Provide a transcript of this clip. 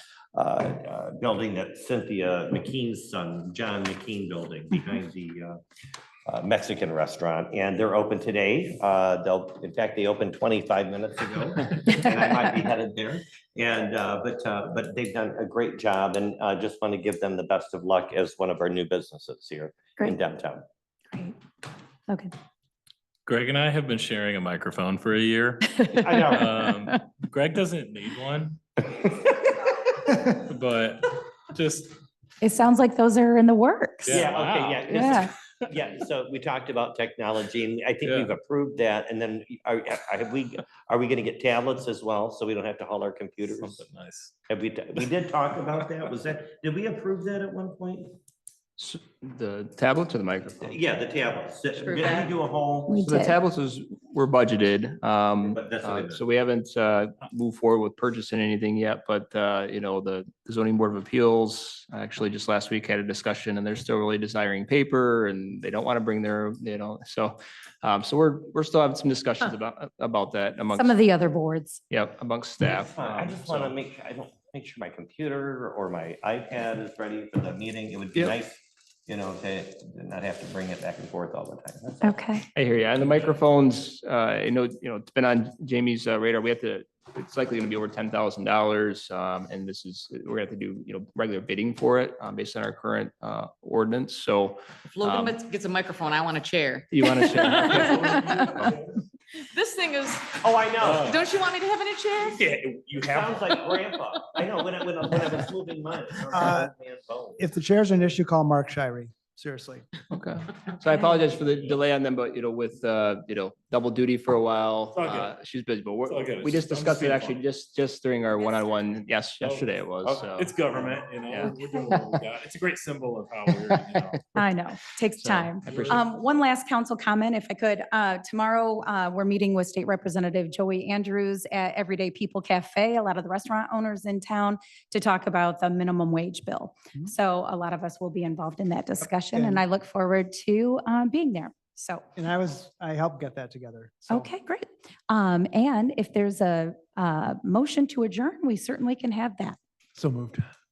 uh, uh, building that Cynthia McKean's son, John McKean building behind the, uh, uh, Mexican restaurant, and they're open today. Uh, They'll, in fact, they opened 25 minutes ago. And I might be headed there. And, uh, but, uh, but they've done a great job, and I just want to give them the best of luck as one of our new businesses here in Great. downtown. Great. Okay. Greg and I have been sharing a microphone for a year. I know. Um, Greg doesn't need one, but just, It sounds like those are in the works. Yeah, Yeah, okay, wow. yeah. this- Yeah. Yeah, so we talked about technology, and I think Yeah. we've approved that, and then are, have we, are we going to get tablets as well, so we don't have to haul our computers? something nice. Have we, we did talk about that, was that, did we approve that at one point? S- The tablets or the microphone? Yeah, the tablets. Did True did we that. do a We whole? So the did. tablets is, were budgeted. Um, But that's what I uh, meant. so we haven't, uh, moved forward with purchasing anything yet, but, uh, you know, the the zoning board of appeals actually just last week had a discussion and they're still really desiring paper and they don't want to bring their, you know, so, um, so we're, we're still having some discussions Huh. about, about that amongst, Some of the other boards. yeah, amongst staff. I um, just want to so- make, I don't, make sure my computer or my iPad is ready for the meeting. It would be Yep. nice, you know, to to not have to bring it back and forth all the time. That's all. Okay. I hear you. And the microphones, uh, I know, you know, it's been on Jamie's uh, radar. We have to, it's likely gonna be over ten thousand dollars. Um, and this is, we're gonna have to do, you know, regular bidding for it, um, based on our current, uh, ordinance. So If Logan Um, gets- gets a microphone, I want a chair. you want to share? This thing is, Oh, I know. don't you want me to have it in a chair? You Sounds like grandpa. I know, when I, when I when I was moving mine. it sounded like an old man's bone. if the chair's an issue, call Mark Shirey, seriously. Okay. So I apologize for the delay on them, but you know, with, uh, you know, double duty for a while, It's all good. uh, she's busy, but It's all good. we're, It's we just- just I'm just discussed it being actually funny. just, just during our one-on-one. Yes, Oh, yesterday it was. so. It's government, you Yeah. know, we're doing what we got. It's a great symbol of how we're, you know, I know. Takes so time. I appreciate it. Um, one last council comment, if I could. Uh, tomorrow, uh, we're meeting with State Representative Joey Andrews at Everyday People Cafe, a lot of the restaurant owners in town, to talk about the minimum wage bill. Mhm. So a lot of us will be involved in that discussion and And- I look forward to, uh, being there. So, And I was, I helped get that together. so. okay, great. Um, and if there's a, uh, motion to adjourn, we certainly can have that. So moved.